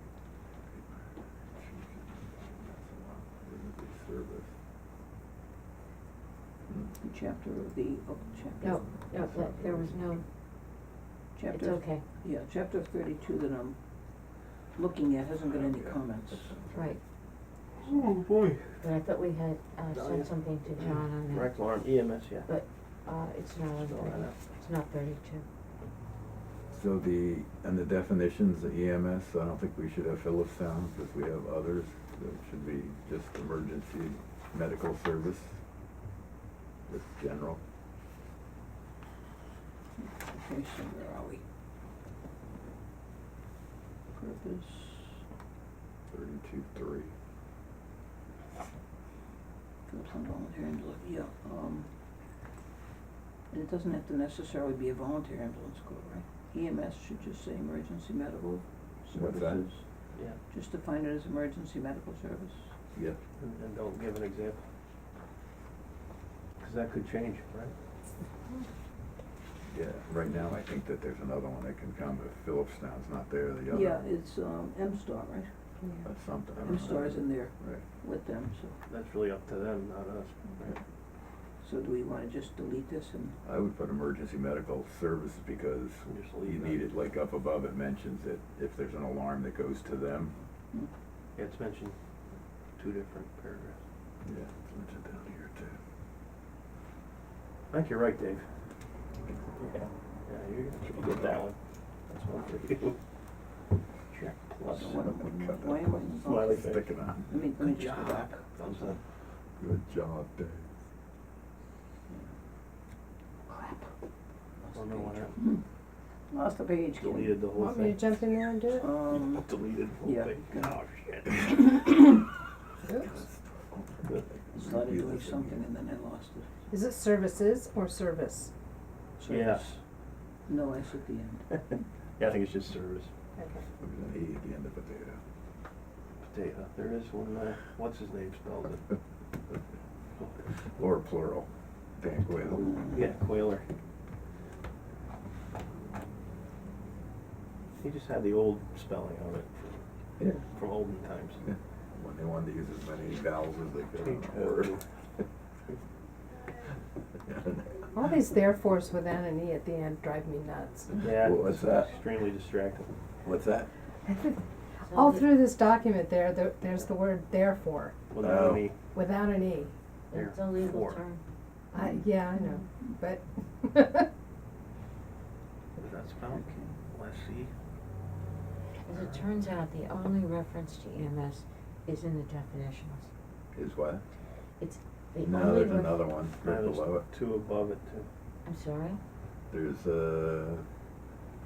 chapter of the, oh, chapter. No, no, but there was no, it's Chapter, okay, yeah, chapter thirty-two that I'm looking at hasn't got any comments. right, Oh, boy. but I thought we had, uh, Oh, yeah. sent something to John on that, Direct alarm, EMS, yeah. but, uh, it's not on No, I thirty, know. it's not thirty-two. So the, and the definitions, the EMS, I don't think we should have Phillips Sound, because we have others, that should be just emergency medical service, just general. Okay, so where are we? Purpose, Thirty-two, three. Phillips and volunteer ambulance, yeah, um. And it doesn't have to necessarily be a volunteer ambulance call, right? EMS should just say emergency medical What's services. that? Yeah, Just define it as emergency medical service. Yeah, and, and don't give an example. Cause that could change, right? yeah, right now, I think that there's another one that can come, if Phillips Sound's not there, the other. Yeah, it's, um, M-Star, right? Yeah. That's something, I don't know. M-Star is in there Right, with them, so. That's really up to them, not us, right? Mm-hmm. So do we wanna just delete this and, uh, I would put emergency medical services, because And just you leave that. need it, like up above, it mentions that if there's an alarm that goes to them, hmm, Yeah, it's mentioned two different paragraphs. yeah, it's mentioned down here too. I think you're right, Dave. Yeah, yeah, you're gonna get that one. That's one for you. Check plus. so what, Someone cut that why am I? one. oh, Smiley face. Sticking on. Let me, let me Good just go job. back. Thumbs up. Good job, Dave. Clap. Lost the Oh, no, why page. not? Hmm. Lost the page, Kim. Deleted the whole Want me thing. to jump in there and do it? Um, Deleted the whole Yeah. thing. Oh, shit. Oops. I started doing something and then I lost it. Is it services or service? So Yeah. it's- No S at the end. Yeah, I think it's just service. Okay. There's an E at the end of potato. Potato. There is one, uh, what's his name spelled it? Or plural, Banquet. Yeah, Quailer. He just had the old spelling on it Yeah. from- from olden times. Yeah. When they wanted to use as many vowels as they could on a Potato. word. All these therefores without an E at the end drive me nuts. Yeah. What was it's that? Extremely distracting. What's that? All through this document there, there, there's the word therefore, Without Oh. any, without an E. there, It's a legal four. term. I, yeah, I know, but Is that spelled? Okay. Let's see. As it turns out, the only reference to EMS is in the definitions. Is what? It's the only. No, there's ref- another one right No, there's below it. Two above it, too. I'm sorry? There's, uh,